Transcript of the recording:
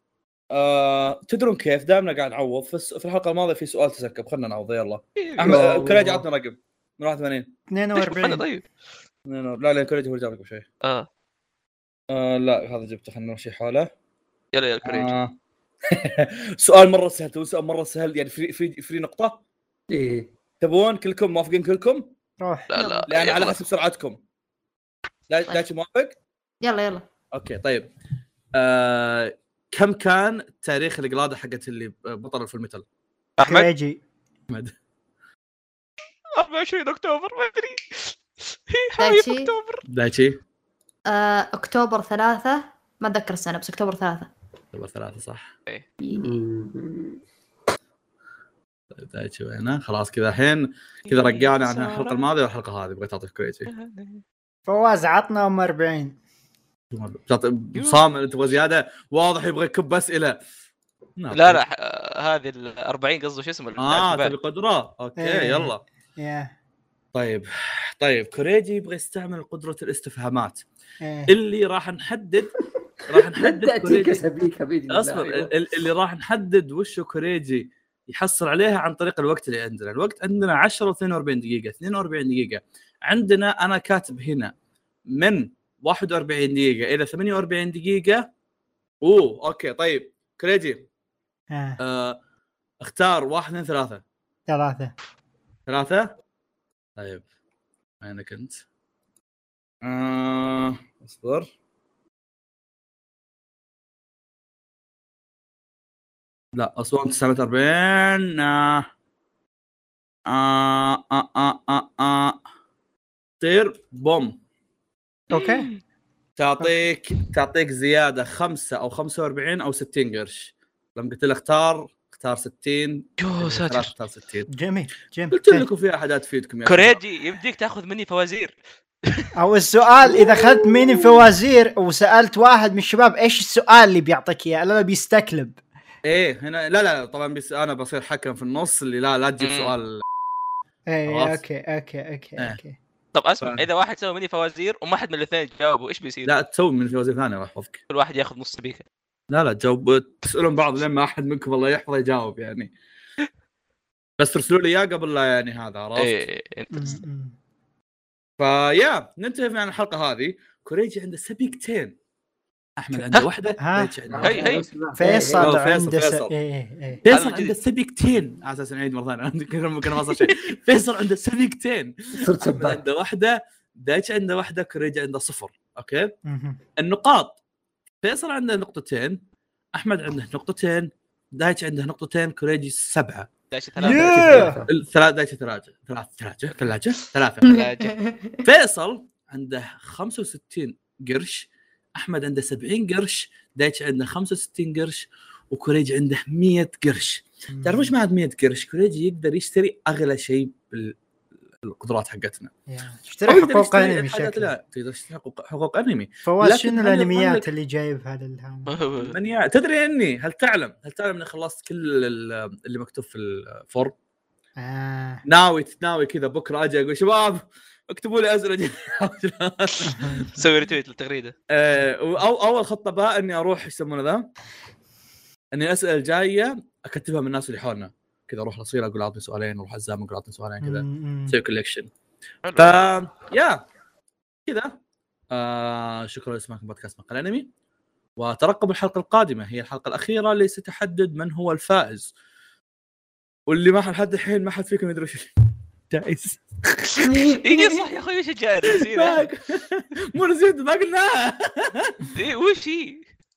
آه، تدرون كيف دائما قاعد نعوض في الس- في الحلقه الماضيه في سؤال تسكب خلينا نعوض يلا احمد والله. كريج عطنا رقم من 81 ليش مو خلنا 42 طيب لا لا كوريجي برجع لكم شوي اه آه لا هذا جبته خلينا نمشي حوله يلا يا كوريجي آه. سؤال مره سهل تو سؤال مره سهل يعني في في في نقطه ايه تبون كلكم موافقين كلكم روح لا لا لان يا على الله. حسب سرعتكم لا طيب. دايتشي موافق يلا يلا اوكي طيب آه كم كان تاريخ القلاده حقت اللي بطل الفول ميتال احمد كريجي 24 اكتوبر ما ادري دايتشي. حبيب اكتوبر دايتشي آه، اكتوبر ثلاثة ما اتذكر السنة بس اكتوبر ثلاثة اكتوبر ثلاثه صح مم. طيب دايتشي وهنا خلاص كذا الحين كذا رجعنا عن الحلقه الماضيه والحلقه هذه بغيت اعطيك كريتي فواز عطنا ام 40 بتعطي- صام انت تبغى زياده واضح يبغى يكب اسئله لا لا آه، هذه ال 40 قصده شو اسمه اه العشبان. تبي قدره اوكي إيه. يلا يا طيب طيب كوريجي يبغى يستعمل قدره الاستفهامات إيه. اللي راح نحدد راح نحدد تاتيك كوريجي اسابيك باذن الله اصبر أيوة. ال- ال- اللي راح نحدد وش كوريجي يحصل عليها عن طريق الوقت اللي عندنا، الوقت عندنا 10 و42 دقيقة، 42 دقيقة، عندنا انا كاتب هنا من 41 دقيقة إلى 48 دقيقة اوه اوكي طيب كوريجي ها، آه، اختار واحد اثنين ثلاثة، ثلاثة ثلاثة؟ طيب أين كنت؟ آه، اصبر لا أسوان 49 آه آه آه آه آه آه طير بوم اوكي تعطيك تعطيك زيادة خمسة أو 45 أو 60 قرش لما قلت له اختار اختار 60 يو اختار ساتر اختار 60 جميل جميل قلت لكم فيها حاجات تفيدكم يا شباب. كوريجي يمديك تاخذ مني فوازير او السؤال اذا اخذت مني فوازير وسالت واحد من الشباب ايش السؤال اللي بيعطيك اياه لا بيستكلب ايه هنا لا لا طبعا بس انا بصير حكم في النص اللي لا لا تجيب مم. سؤال اي خلاص. اوكي اوكي اوكي إيه. اوكي طب اسمع فاهم. اذا واحد سوى مني فوازير وما حد من الاثنين جاوبوا ايش بيصير؟ لا تسوي من في وزير ثاني راح يحفظك كل واحد ياخذ نص سبيكه لا لا تجاوب تسالون بعض لما احد منكم الله يحفظه يجاوب يعني بس ترسلوا لي اياه قبل لا يعني هذا عرفت؟ ايه م- م. فيا ننتهي من الحلقه هذه كوريجي عنده سبيكتين احمد عنده واحده ها؟ دايتشي عنده هي- واحدة. هي. إيه، فيصل أوه، فيصل- عنده س... فيصل. إيه، إيه. فيصل أنا- عنده سبيكتين على اساس نعيد مره ثانيه كنا كنا ما صار شيء فيصل عنده سبيكتين إيه، صرت أحمد سباك عنده واحده دايتشي عنده واحده كوريجي عنده صفر اوكي؟ مهم. النقاط فيصل عنده نقطتين احمد عنده نقطتين دايتش عنده نقطتين كوريجي سبعه داش يو. ثلاثه Yeah. الثلاث دايتش ثلاجه ثلاث ثلاجه ثلاجه ثلاثه ثلاجة. فيصل عنده 65 قرش احمد عنده 70 قرش دايتش عنده 65 قرش وكوريجي عنده 100 قرش تعرف وش معنى 100 قرش كوريجي يقدر يشتري اغلى شيء بالقدرات حقتنا يا. أو اشتري يقدر حقوق يشتري انمي الحاجات- شكله لا تقدر تشتري حقوق- حقوق انمي فواز لكن شنو أنا الانميات أضمن اللي جايبها للهام من يع... تدري اني هل تعلم هل تعلم اني خلصت كل ال- اللي مكتوب في الفورم آه. ناوي ناوي كذا بكره اجي اقول شباب اكتبوا لي ازرق سوي ريتويت للتغريده آه، او اول خطه بقى اني اروح إيش يسمونه ذا اني الاسئله الجايه اكتبها من الناس اللي حولنا كذا اروح لصير اقول اعطني سؤالين اروح عزام اقول اعطني سؤالين كذا م- م. اسوي كوليكشن حلو. ف يا كذا آه شكرا لسماعكم بودكاست مقال انمي وترقبوا الحلقه القادمه هي الحلقه الاخيره اللي ستحدد من هو الفائز واللي ما حد لحد الحين ما حد فيكم يدري وش جائز اي صح إيه، يا اخوي وش الجائزه يصير؟ مو نسيت ما قلناها إيه، وش هي؟